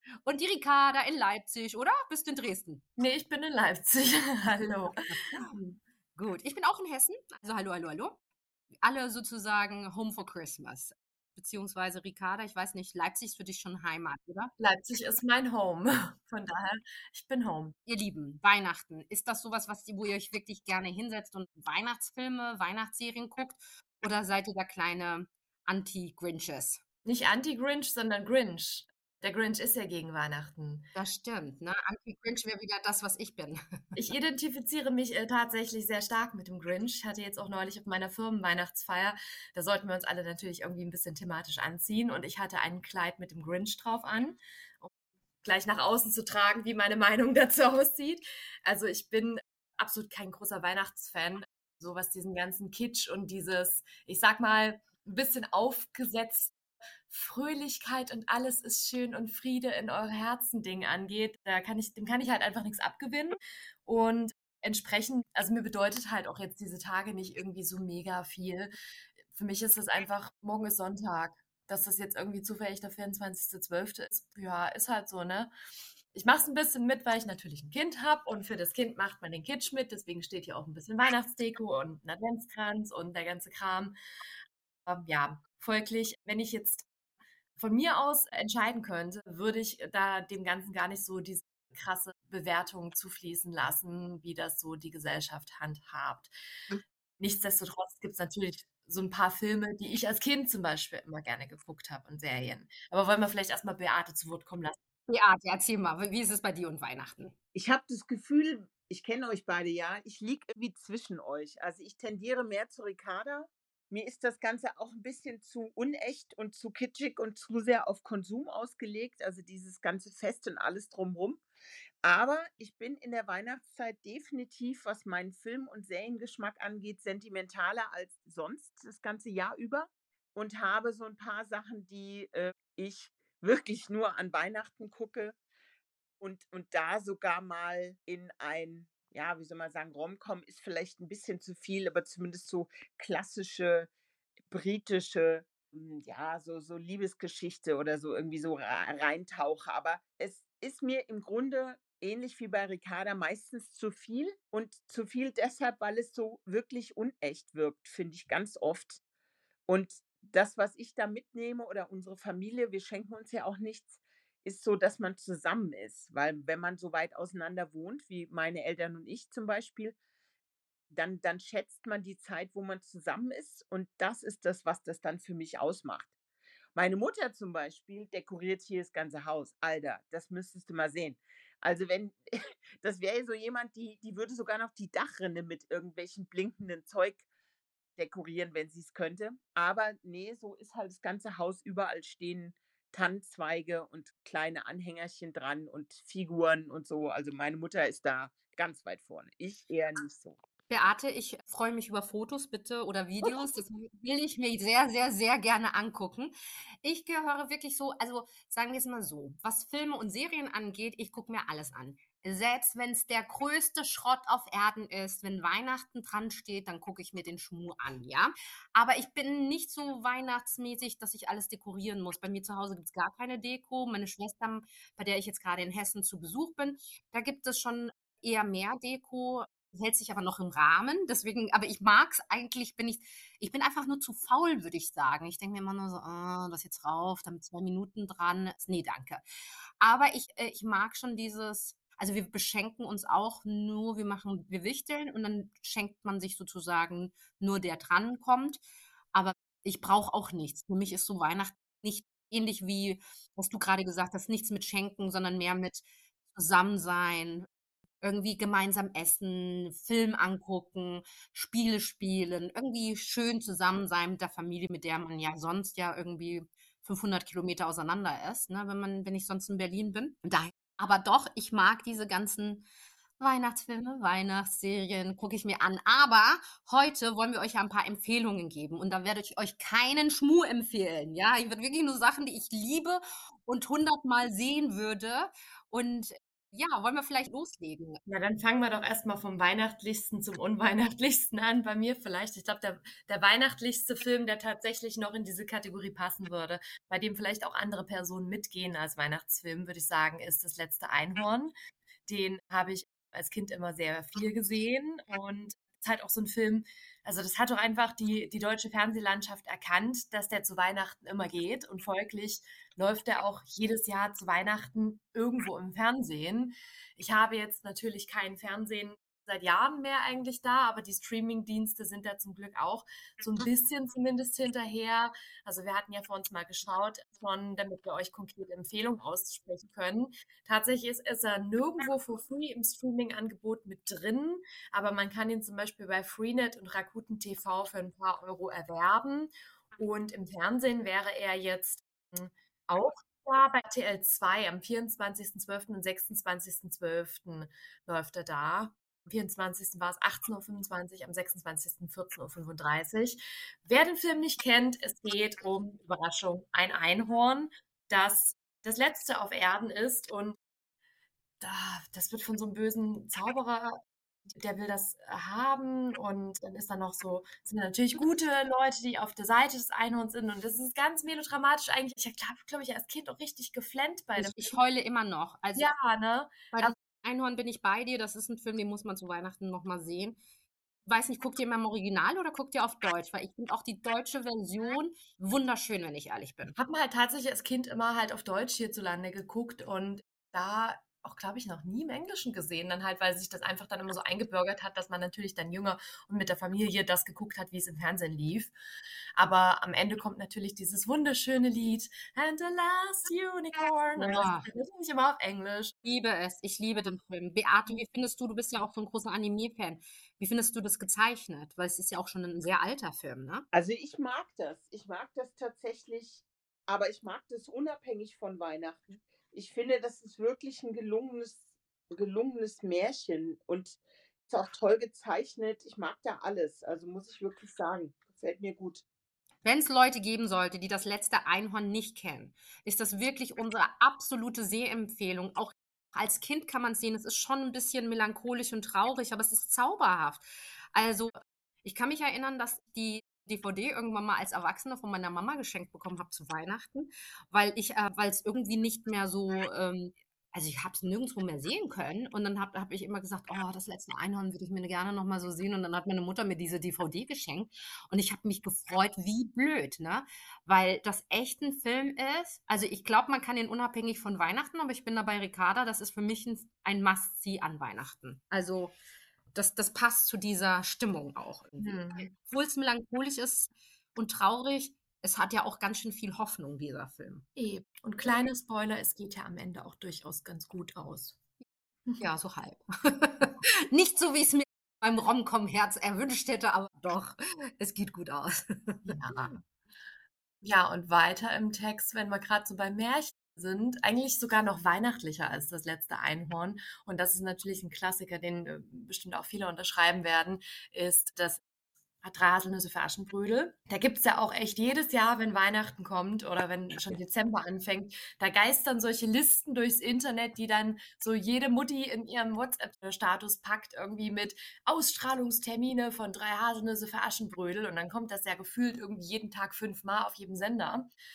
Und die Ricarda in Leipzig, oder? Bist du in Dresden? Nee, ich bin in Leipzig. Hallo. Gut, ich bin auch in Hessen. Also hallo, hallo, hallo. Alle sozusagen Home for Christmas. Beziehungsweise Ricarda, ich weiß nicht, Leipzig ist für dich schon Heimat, oder? Leipzig ist mein Home. Von daher, ich bin Home. Ihr Lieben, Weihnachten. Ist das sowas, was, wo ihr euch wirklich gerne hinsetzt und Weihnachtsfilme, Weihnachtsserien guckt? Oder seid ihr da kleine Anti-Grinches? Nicht Anti-Grinch, sondern Grinch. Der Grinch ist ja gegen Weihnachten. Das stimmt, ne? Anti-Grinch wäre wieder das, was ich bin. Ich identifiziere mich äh, tatsächlich sehr stark mit dem Grinch. Ich hatte jetzt auch neulich auf meiner Firmenweihnachtsfeier, da sollten wir uns alle natürlich irgendwie ein bisschen thematisch anziehen und ich hatte ein Kleid mit dem Grinch drauf an, um gleich nach außen zu tragen, wie meine Meinung dazu aussieht. Also ich bin absolut kein großer Weihnachtsfan, so was diesen ganzen Kitsch und dieses, ich sag mal, ein bisschen aufgesetzt Fröhlichkeit und alles ist schön und Friede in eure Herzen Ding angeht, da kann ich, dem kann ich halt einfach nichts abgewinnen. Und entsprechend, also mir bedeutet halt auch jetzt diese Tage nicht irgendwie so mega viel. Für mich ist das einfach, morgen ist Sonntag. Dass das jetzt irgendwie zufällig der 24.12. ist, ja, ist halt so, ne? Ich mache es ein bisschen mit, weil ich natürlich ein Kind habe und für das Kind macht man den Kitsch mit. Deswegen steht hier auch ein bisschen Weihnachtsdeko und ein Adventskranz und der ganze Kram. Ähm, ja, folglich, wenn ich jetzt von mir aus entscheiden könnte, würde ich da dem Ganzen gar nicht so diese krasse Bewertung zufließen lassen, wie das so die Gesellschaft handhabt. Mhm. Nichtsdestotrotz gibt es natürlich so ein paar Filme, die ich als Kind zum Beispiel immer gerne geguckt habe und Serien. Aber wollen wir vielleicht erstmal Beate zu Wort kommen lassen? Beate, erzähl mal, wie ist es bei dir und Weihnachten? Ich habe das Gefühl, ich kenne euch beide ja, ich liege irgendwie zwischen euch. Also ich tendiere mehr zu Ricarda, mir ist das Ganze auch ein bisschen zu unecht und zu kitschig und zu sehr auf Konsum ausgelegt, also dieses ganze Fest und alles drumherum. Aber ich bin in der Weihnachtszeit definitiv, was meinen Film- und Seriengeschmack angeht, sentimentaler als sonst das ganze Jahr über und habe so ein paar Sachen, die äh, ich wirklich nur an Weihnachten gucke und, und da sogar mal in ein ja, wie soll man sagen, Romcom ist vielleicht ein bisschen zu viel, aber zumindest so klassische britische, hm, ja, so, so Liebesgeschichte oder so irgendwie so reintauche. Aber es ist mir im Grunde ähnlich wie bei Ricarda meistens zu viel und zu viel deshalb, weil es so wirklich unecht wirkt, finde ich ganz oft. Und das, was ich da mitnehme oder unsere Familie, wir schenken uns ja auch nichts, ist so, dass man zusammen ist. Weil wenn man so weit auseinander wohnt, wie meine Eltern und ich zum Beispiel, dann, dann schätzt man die Zeit, wo man zusammen ist. Und das ist das, was das dann für mich ausmacht. Meine Mutter zum Beispiel dekoriert hier das ganze Haus. Alter, das müsstest du mal sehen. Also wenn, das wäre so jemand, die, die würde sogar noch die Dachrinne mit irgendwelchen blinkenden Zeug dekorieren, wenn sie es könnte. Aber nee, so ist halt das ganze Haus. Überall stehen Tannenzweige und kleine Anhängerchen dran und Figuren und so. Also meine Mutter ist da ganz weit vorne. Ich eher nicht so. Beate, ich freue mich über Fotos bitte oder Videos. Das will ich mir sehr, sehr, sehr gerne angucken. Ich gehöre wirklich so, also sagen wir es mal so, was Filme und Serien angeht, ich gucke mir alles an. Selbst wenn es der größte Schrott auf Erden ist, wenn Weihnachten dran steht, dann gucke ich mir den Schmuh an, ja. Aber ich bin nicht so weihnachtsmäßig, dass ich alles dekorieren muss. Bei mir zu Hause gibt es gar keine Deko. Meine Schwester, bei der ich jetzt gerade in Hessen zu Besuch bin, da gibt es schon eher mehr Deko hält sich aber noch im Rahmen. Deswegen, aber ich mag es eigentlich, bin ich, ich bin einfach nur zu faul, würde ich sagen. Ich denke mir immer nur so, oh, das jetzt rauf, damit zwei Minuten dran. Nee, danke. Aber ich, äh, ich mag schon dieses, also wir beschenken uns auch nur, wir machen, wir wichteln und dann schenkt man sich sozusagen nur der dran kommt. Aber ich brauche auch nichts. Für mich ist so Weihnachten nicht ähnlich wie, was du gerade gesagt hast, nichts mit Schenken, sondern mehr mit Zusammensein, irgendwie gemeinsam essen, Film angucken, Spiele spielen, irgendwie schön zusammen sein mit der Familie, mit der man ja sonst ja irgendwie 500 Kilometer auseinander ist, ne, wenn man, wenn ich sonst in Berlin bin. Daher aber doch, ich mag diese ganzen Weihnachtsfilme, Weihnachtsserien gucke ich mir an. Aber heute wollen wir euch ja ein paar Empfehlungen geben. Und da werde ich euch keinen Schmuh empfehlen. Ja, ich werde wirklich nur Sachen, die ich liebe und hundertmal sehen würde. Und ja, wollen wir vielleicht loslegen? Ja, dann fangen wir doch erstmal vom Weihnachtlichsten zum Unweihnachtlichsten an. Bei mir vielleicht. Ich glaube, der, der weihnachtlichste Film, der tatsächlich noch in diese Kategorie passen würde, bei dem vielleicht auch andere Personen mitgehen als Weihnachtsfilm, würde ich sagen, ist Das letzte Einhorn. Den habe ich als Kind immer sehr viel gesehen und ist halt auch so ein Film, also das hat doch einfach die, die deutsche Fernsehlandschaft erkannt, dass der zu Weihnachten immer geht und folglich läuft er auch jedes Jahr zu Weihnachten irgendwo im Fernsehen. Ich habe jetzt natürlich kein Fernsehen seit Jahren mehr eigentlich da, aber die Streaming-Dienste sind da zum Glück auch so ein bisschen zumindest hinterher. Also wir hatten ja vor uns mal geschaut, von, damit wir euch konkrete Empfehlungen aussprechen können. Tatsächlich ist, ist er nirgendwo for free im Streaming-Angebot mit drin, aber man kann ihn zum Beispiel bei Freenet und Rakuten TV für ein paar Euro erwerben. Und im Fernsehen wäre er jetzt hm, auch da bei TL2 am 24.12. und 26.12. läuft er da. Am 24. war es 18.25 Uhr, am 26. 14.35 Uhr. Wer den Film nicht kennt, es geht um, Überraschung, ein Einhorn, das das letzte auf Erden ist und das wird von so einem bösen Zauberer, der will das haben und dann ist da noch so, sind natürlich gute Leute, die auf der Seite des Einhorns sind und das ist ganz melodramatisch eigentlich. Ich habe, glaube ich, als Kind auch richtig geflennt bei dem Ich, ich heule immer noch. Also, ja, ne? Also, Einhorn bin ich bei dir. Das ist ein Film, den muss man zu Weihnachten nochmal sehen. Weiß nicht, guckt ihr immer im Original oder guckt ihr auf Deutsch? Weil ich finde auch die deutsche Version wunderschön, wenn ich ehrlich bin. Hab mal halt tatsächlich als Kind immer halt auf Deutsch hierzulande geguckt und da auch, glaube ich, noch nie im Englischen gesehen. Dann halt, weil sich das einfach dann immer so eingebürgert hat, dass man natürlich dann jünger und mit der Familie das geguckt hat, wie es im Fernsehen lief. Aber am Ende kommt natürlich dieses wunderschöne Lied And the Last Unicorn. Ja. Und das ist natürlich immer auf Englisch. Ich liebe es. Ich liebe den Film. Beate, wie findest du, du bist ja auch so ein großer Anime-Fan. Wie findest du das gezeichnet? Weil es ist ja auch schon ein sehr alter Film, ne? Also ich mag das. Ich mag das tatsächlich, aber ich mag das unabhängig von Weihnachten ich finde, das ist wirklich ein gelungenes, gelungenes Märchen und ist auch toll gezeichnet. Ich mag da alles. Also muss ich wirklich sagen, gefällt mir gut. Wenn es Leute geben sollte, die das letzte Einhorn nicht kennen, ist das wirklich unsere absolute Sehempfehlung. Auch als Kind kann man es sehen, es ist schon ein bisschen melancholisch und traurig, aber es ist zauberhaft. Also, ich kann mich erinnern, dass die DVD irgendwann mal als Erwachsene von meiner Mama geschenkt bekommen habe zu Weihnachten, weil ich, äh, weil es irgendwie nicht mehr so, ähm, also ich habe es nirgendwo mehr sehen können und dann habe hab ich immer gesagt, oh, das letzte Einhorn würde ich mir gerne noch mal so sehen und dann hat meine Mutter mir diese DVD geschenkt und ich habe mich gefreut, wie blöd, ne? Weil das echt ein Film ist. Also ich glaube, man kann ihn unabhängig von Weihnachten, aber ich bin dabei Ricarda, das ist für mich ein, ein Must-See an Weihnachten. Also das, das passt zu dieser Stimmung auch. Mhm. Obwohl es melancholisch ist und traurig, es hat ja auch ganz schön viel Hoffnung, dieser Film. Eben. Und kleiner Spoiler, es geht ja am Ende auch durchaus ganz gut aus. Ja, so halb. Nicht so, wie ich es mir beim Romcom-Herz erwünscht hätte, aber doch, es geht gut aus. ja. Ja, und weiter im Text, wenn wir gerade so bei Märchen sind, eigentlich sogar noch weihnachtlicher als das letzte Einhorn. Und das ist natürlich ein Klassiker, den äh, bestimmt auch viele unterschreiben werden, ist das drei Haselnüsse für Aschenbrödel. Da gibt es ja auch echt jedes Jahr, wenn Weihnachten kommt oder wenn schon Dezember anfängt, da geistern solche Listen durchs Internet, die dann so jede Mutti in ihrem WhatsApp-Status packt, irgendwie mit Ausstrahlungstermine von drei Haselnüsse für Aschenbrödel. Und dann kommt das ja gefühlt irgendwie jeden Tag fünfmal auf jedem Sender.